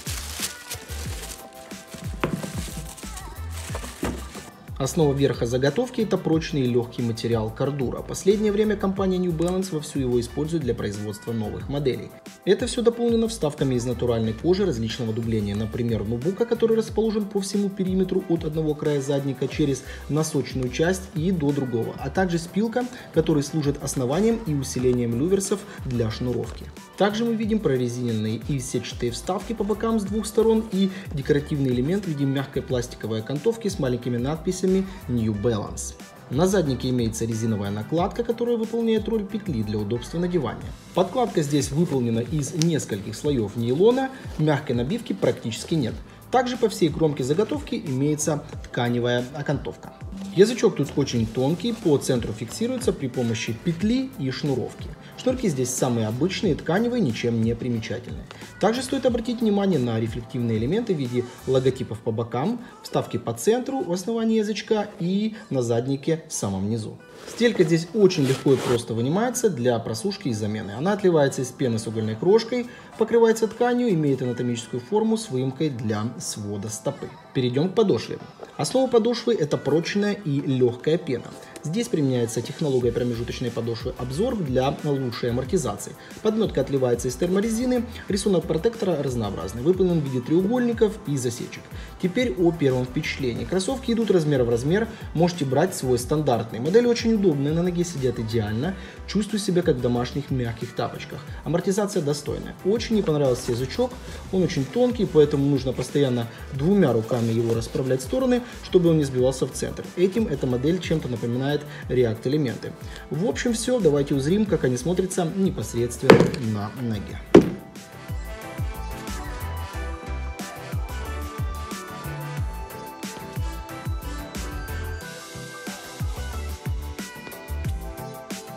Основа верха заготовки – это прочный и легкий материал кордура. Последнее время компания New Balance вовсю его использует для производства новых моделей. Это все дополнено вставками из натуральной кожи различного дубления, например, нубука, который расположен по всему периметру от одного края задника через носочную часть и до другого, а также спилка, который служит основанием и усилением люверсов для шнуровки. Также мы видим прорезиненные и сетчатые вставки по бокам с двух сторон и декоративный элемент в виде мягкой пластиковой окантовки с маленькими надписями New Balance. На заднике имеется резиновая накладка, которая выполняет роль петли для удобства надевания. Подкладка здесь выполнена из нескольких слоев нейлона, мягкой набивки практически нет. Также по всей кромке заготовки имеется тканевая окантовка. Язычок тут очень тонкий, по центру фиксируется при помощи петли и шнуровки. Шнурки здесь самые обычные, тканевые, ничем не примечательные. Также стоит обратить внимание на рефлективные элементы в виде логотипов по бокам, вставки по центру, в основании язычка и на заднике в самом низу. Стелька здесь очень легко и просто вынимается для просушки и замены. Она отливается из пены с угольной крошкой, покрывается тканью, имеет анатомическую форму с выемкой для свода стопы. Перейдем к подошве. Основа подошвы это прочная и легкая пена. Здесь применяется технология промежуточной подошвы обзор для лучшей амортизации. Подметка отливается из терморезины, рисунок протектора разнообразный, выполнен в виде треугольников и засечек. Теперь о первом впечатлении. Кроссовки идут размер в размер, можете брать свой стандартный. Модель очень удобная, на ноге сидят идеально, чувствую себя как в домашних мягких тапочках. Амортизация достойная. Очень не понравился язычок, он очень тонкий, поэтому нужно постоянно двумя руками его расправлять в стороны, чтобы он не сбивался в центр. Этим эта модель чем-то напоминает React элементы. В общем все, давайте узрим, как они смотрятся непосредственно на ноге.